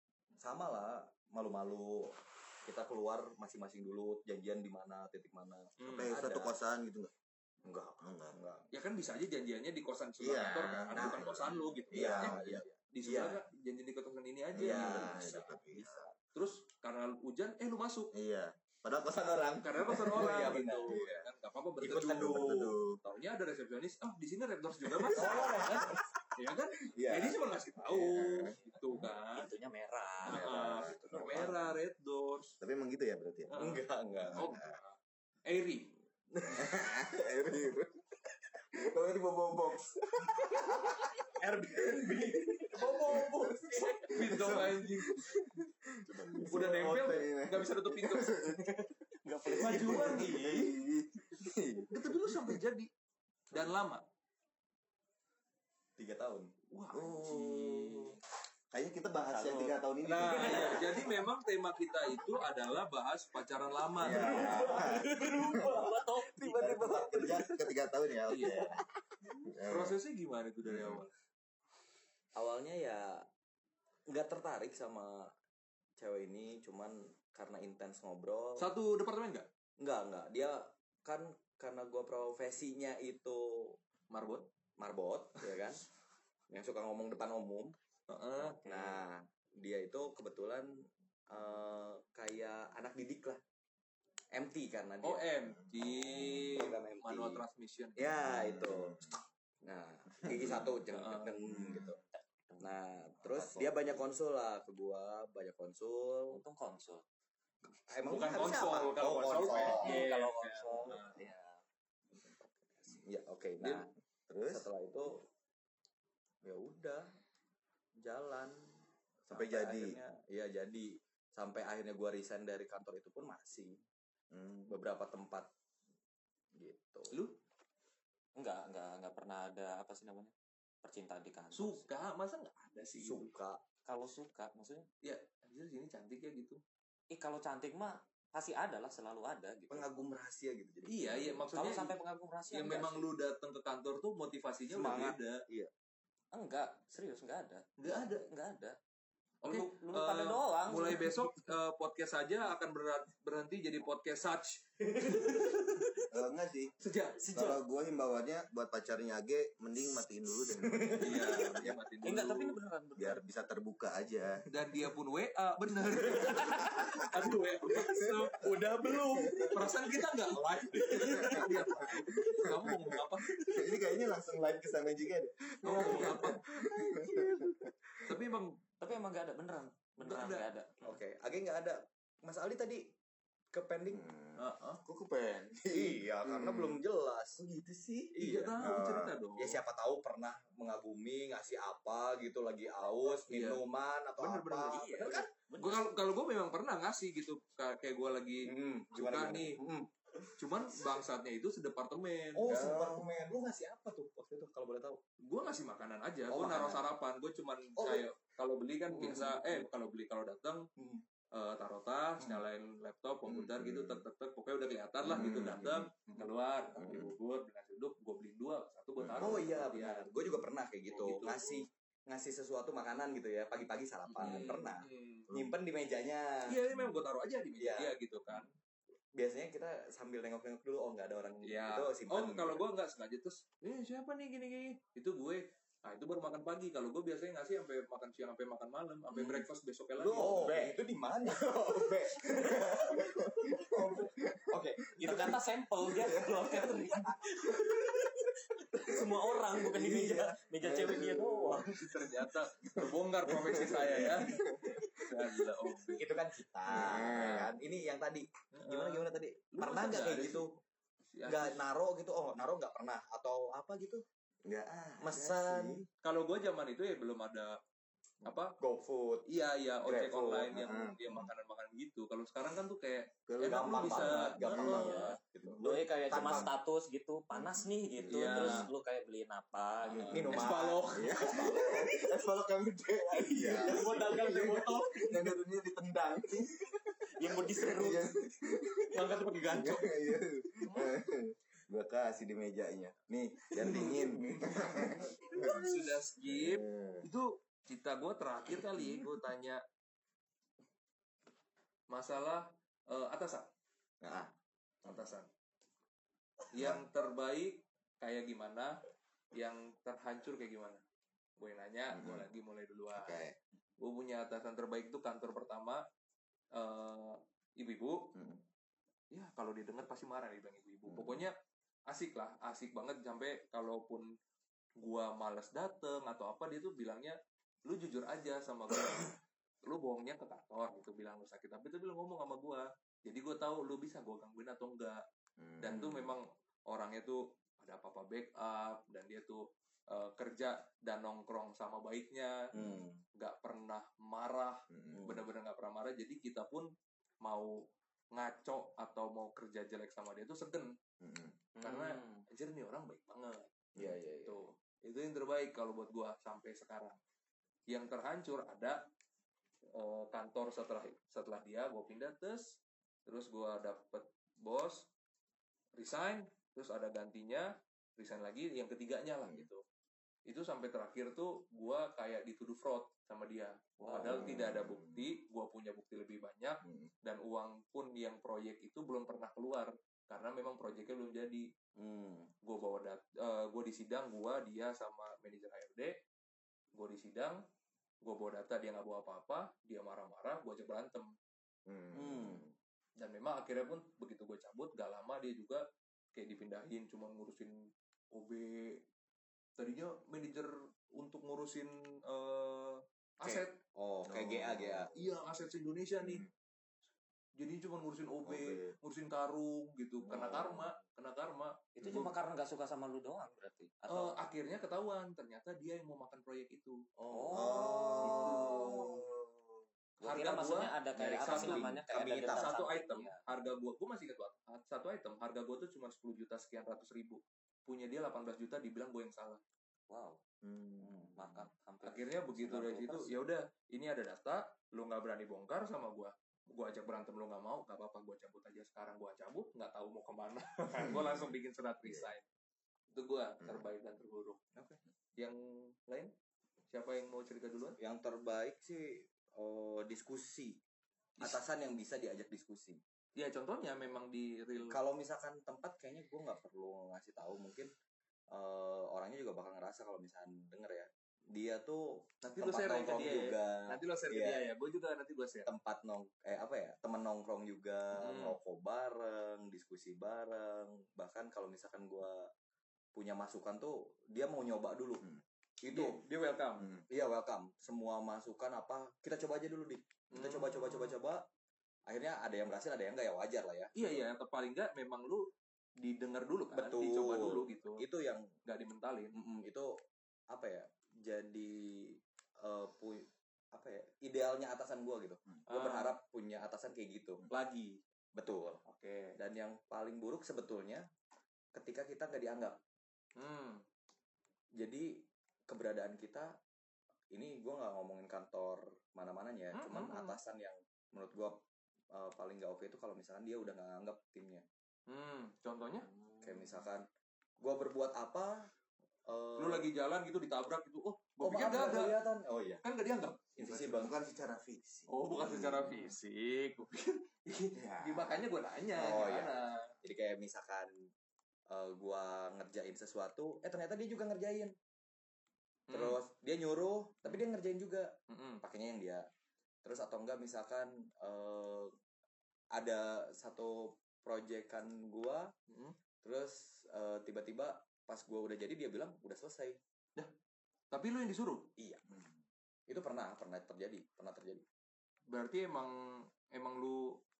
sama lah, malu-malu. Kita keluar masing-masing dulu, janjian di mana, titik mana. Hmm. kayak Ada. satu kosan gitu nggak enggak enggak Enggak. ya kan bisa aja janjiannya di kosan sebelah Iya. kantor kan Nah. bukan kosan lu gitu Iya, Maksudnya, iya. di sebelah kan janjian di kosan ini aja iya gitu. iya, tetap bisa terus karena hujan eh lu masuk iya padahal kosan orang karena kosan orang Iya, gitu benar. Ya kan gak apa-apa Ikut berteduh teduh. Berteduh. taunya ada resepsionis ah di sini red doors juga mas Oh, ya kan ya kan iya jadi cuma ngasih tahu Iya. gitu kan Iya. Pintunya merah. Ah, Tetap merah red doors Tapi emang gitu ya berarti ya? Ah. Enggak, enggak. oh enggak. Airy Air Kalau di bobo box. Airbnb. Bobo. pintu anjing udah nempel nggak bisa tutup pintu Enggak boleh Majuan, itu iya. dulu sampai jadi dan lama Tiga tahun. wah Oh. anjing Kayaknya kita bahas yang Selalu. tiga tahun ini. Nah, iya. jadi memang tema kita itu adalah bahas pacaran lama. Ya. Iya. Berubah topik Tiba-tiba kerja ketiga tahun ya. Oke. Iya. Prosesnya gimana itu dari awal? awalnya ya nggak tertarik sama cewek ini cuman karena intens ngobrol Satu departemen nggak? nggak nggak dia kan karena gua profesinya itu Marbot? marbot ya kan yang suka ngomong depan umum Heeh. nah dia itu kebetulan eh, kayak anak didik lah MT karena dia Oh, OMG. Program MT. Manual transmission. ya itu nah gigi satu jeng, Heeh. jeng, jeng, gitu nah terus dia banyak konsul lah ke gua banyak konsul Eh, Untung konsul. emang Bukan harusnya konsol, apa? kalau Oh, konsol Eh, Iya, kalau iya. konsul. Iya. Ya, oke. Nah, Terus setelah itu ya udah jalan Sampai jadi. akhirnya- Iya, jadi sampai akhirnya gua resign dari kantor itu pun masih Hmm, beberapa tempat gitu. Lu Enggak, enggak, enggak pernah ada apa sih namanya? Percintaan di kantor. suka masa nggak ada sih gitu? suka Kalau suka maksudnya Anjir sini cantik ya gitu. Ih kalau cantik mah pasti ada lah selalu ada gitu. pengagum rahasia gitu jadi. Iya, iya Kalau maksudnya sampai pengagum rahasia yang enggak memang sih. lu datang ke kantor tuh motivasinya udah Semangat. beda. Ah, enggak serius enggak ada Nggak ada. enggak ada Oke, lu, lu eh, pada doang Mulai besok eh, podcast saja akan berat- berhenti jadi podcast such Eh, enggak sih. sejak Kalau gue himbauannya buat pacarnya Age mending matiin dulu dan Iya, dia matiin Eh, enggak dulu. tapi ini beneran beneran biar bisa terbuka aja. dan dia pun WA bener aduh WA masuk. udah belum perasaan kita nggak live Dia, kamu mau ngomong apa Ini kayaknya langsung live ke sana juga deh. kamu mau ngomong apa tapi emang tapi emang enggak ada beneran Nggak ada. beneran enggak ada, Oke, Age nggak ada. Mas Aldi tadi ke pending. ah, ah. Kok kepen? Iya, karena Hmm. belum jelas. gitu sih. iya Iya. tahu Ah. cerita dong Ya siapa tahu pernah mengagumi ngasih apa gitu lagi aus, Iya. minuman atau Bener, bener. apa. Bener kan? gue kalau kalau gue memang pernah ngasih gitu Ka- kayak gue lagi Hmm, Suka nih. cuman bangsatnya itu sedepartemen Oh, Ya. Superman. Lu ngasih apa tuh waktu itu kalau boleh tahu? gue ngasih makanan aja Oh, gue naruh makanan. sarapan gue cuman Oh. kayak kalau beli kan Hmm. biasa eh kalau beli kalau datang Hmm. eh, taruh tas nyalain laptop komputer Hmm. gitu tek tek tek pokoknya udah kelihatan lah gitu Hmm. datang Hmm. keluar Hmm. beli bubur beli nasi uduk gue beliin dua satu gue taruh Oh Iya. iya, benar. Gue juga pernah kayak gitu. Kayak gitu. Ngasih ngasih sesuatu makanan gitu ya, pagi-pagi sarapan. Hmm. Pernah. Hmm. Nyimpen di mejanya. iya ini memang gue taruh aja di meja Iya. dia gitu kan Biasanya kita sambil nengok-nengok dulu, oh nggak ada orang Iya. itu oh simpan. kalau gue nggak sengaja terus eh siapa nih gini gini itu gue nah itu baru makan pagi kalau gue biasanya ngasih sampai makan siang sampai makan malam sampai Hmm. breakfast besoknya lagi Lu oh, itu di mana? Obe. Oke, Gitu. itu kan ternyata sampel dia Iya. keluar galeri. semua orang bukan di meja Iya. meja cewek dia doang ternyata terbongkar profesi saya ya Gila, oh. itu kan kita. ya kan? Ini yang tadi gimana gimana tadi? Lu Pernah masa nggak nggak Ya. kayak ada gitu? Si Asus. Nggak naro gitu? Oh, naro nggak pernah atau apa gitu? Enggak ah. Mesan kalau gue zaman itu ya belum ada apa GoFood. iya iya ojek Grab, Hmm. online yang heeh. dia makanan makanan gitu kalau sekarang kan tuh kayak Kalau Emang Gampang lu bisa- Hmm. banget, gampang Heeh. banget. doi ya kayak cuma Tanpa- status gitu panas nih gitu Iya. Hmm. terus lu kayak beliin apa gitu Minuman. es balok es balok yang gede. Iya. gua dagang di botol Yang dulunya ditendang. yang mau diseru Iya. ngangkat pakai gantung Iya. Gua kasih di mejanya. Nih, yang dingin. sudah skip Eh, itu cita gue terakhir kali gue tanya masalah eh, atasan Nah, atasan yang terbaik kayak gimana yang terhancur kayak gimana gue nanya gue Mhm. lagi mulai duluan oke. gue punya atasan terbaik tuh kantor pertama eh, ibu-ibu Hmm. ya kalau didengar pasti marah nih bang ibu-ibu Hmm. pokoknya asik lah asik banget sampai kalaupun gua males dateng atau apa dia tuh bilangnya lu jujur aja sama gua lu bohongnya ke kantor gitu bilang lu sakit tapi tuh bilang ngomong sama gua jadi gua tahu lu bisa gua gangguin atau enggak Hmm. dan tuh memang orangnya tuh ada apa-apa backup dan dia tuh eh, kerja dan nongkrong sama baiknya Hmm. nggak pernah marah Hmm. benar-benar nggak pernah marah jadi kita pun mau ngaco atau mau kerja jelek sama dia tuh segen Hmm. karena anjir nih orang baik banget Iya, iya, iya. itu itu yang terbaik kalau buat gua sampai sekarang yang terhancur ada eh, kantor setelah setelah dia gue pindah terus terus gue dapet bos resign terus ada gantinya resign lagi yang ketiganya lah gitu itu sampai terakhir tuh gue kayak dituduh fraud sama dia padahal tidak ada bukti gue punya bukti lebih banyak Hmm. dan uang pun yang proyek itu belum pernah keluar karena memang proyeknya belum jadi Hmm. gue bawa dat gue di sidang gue dia sama manajer HRD gue di sidang gue bawa data dia nggak bawa apa-apa dia marah-marah gue ajak berantem Hmm. dan memang akhirnya pun begitu gue cabut gak lama dia juga kayak dipindahin cuman ngurusin OB tadinya manajer untuk ngurusin eh, aset Oh, kayak Oh. GA GA. iya aset Indonesia nih jadi cuma ngurusin OB, ngurusin karung gitu kena Oh. karma kena karma Itu cuma karena nggak suka sama lu doang berarti. Hmm. Eh, Atau akhirnya ketahuan ternyata dia yang mau makan proyek itu Gitu. Oh. gua kira harga maksudnya gua ada dari kayak apa sih kambing- namanya kayak kambing ada hitam. data satu sampling, item ya. harga gua gua masih ingat banget satu item harga gua tuh cuma 10 juta sekian ratus ribu punya dia 18 juta dibilang gua yang salah Wow, Hmm. makan hampir. akhirnya begitu dari situ ya udah ini ada data lu nggak berani bongkar sama gua gua ajak berantem lu nggak mau nggak apa-apa gua cabut aja sekarang gua cabut nggak tahu mau kemana gua langsung bikin surat resign itu gua terbaik dan terburuk Oke. yang lain siapa yang mau cerita duluan Yang terbaik sih oh, diskusi. Atasan yang bisa diajak diskusi. ya contohnya memang di real Kalau misalkan tempat kayaknya gue nggak perlu ngasih tahu mungkin eh, orangnya juga bakal ngerasa kalau misalkan denger ya. Dia tuh nanti lu tempat share ke nongkrong dia ya juga. nanti lo share ke Iya. dia ya gue juga nanti gue share tempat nong eh apa ya temen nongkrong juga Hmm. ngerokok bareng diskusi bareng bahkan kalau misalkan gua punya masukan tuh dia mau nyoba dulu Hmm. itu dia welcome Hmm. iya welcome semua masukan apa kita coba aja dulu dik kita Hmm. coba coba coba coba akhirnya ada yang berhasil ada yang enggak ya wajar lah ya iya iya atau paling nggak memang lu didengar dulu kan Betul. Iya. dicoba dulu gitu itu yang nggak dimentalin mm, itu apa ya jadi eh, pu- apa ya idealnya atasan gua gitu gua Ah, berharap punya atasan kayak gitu lagi betul oke Dan yang paling buruk sebetulnya ketika kita nggak dianggap. hmm. Jadi keberadaan kita ini gue nggak ngomongin kantor mana-mananya, ya, Hmm, cuman hmm, hmm. atasan yang menurut gue paling nggak oke itu kalau misalkan dia udah nggak nganggap timnya. Hmm, contohnya Kayak misalkan gue berbuat apa, eh, lu lagi jalan gitu ditabrak gitu oh oh gua pikir nggak maaf nggak ada kelihatan, oh iya, kan nggak dianggap invisible. Bukan secara fisik. oh bukan secara Hmm. fisik Gua pikir Ya. Ya, makanya gue nanya Oh, gimana iya. Jadi kayak misalkan eh, gua ngerjain sesuatu, eh ternyata dia juga ngerjain. Hmm. Terus dia nyuruh, tapi dia ngerjain juga. Mm-mm. pakainya yang dia terus atau enggak misalkan eh, ada satu proyekan gua Mm-mm. terus eh, tiba-tiba pas gua udah jadi dia bilang udah selesai tapi lu yang disuruh Hmm. itu pernah pernah terjadi pernah terjadi berarti emang emang lu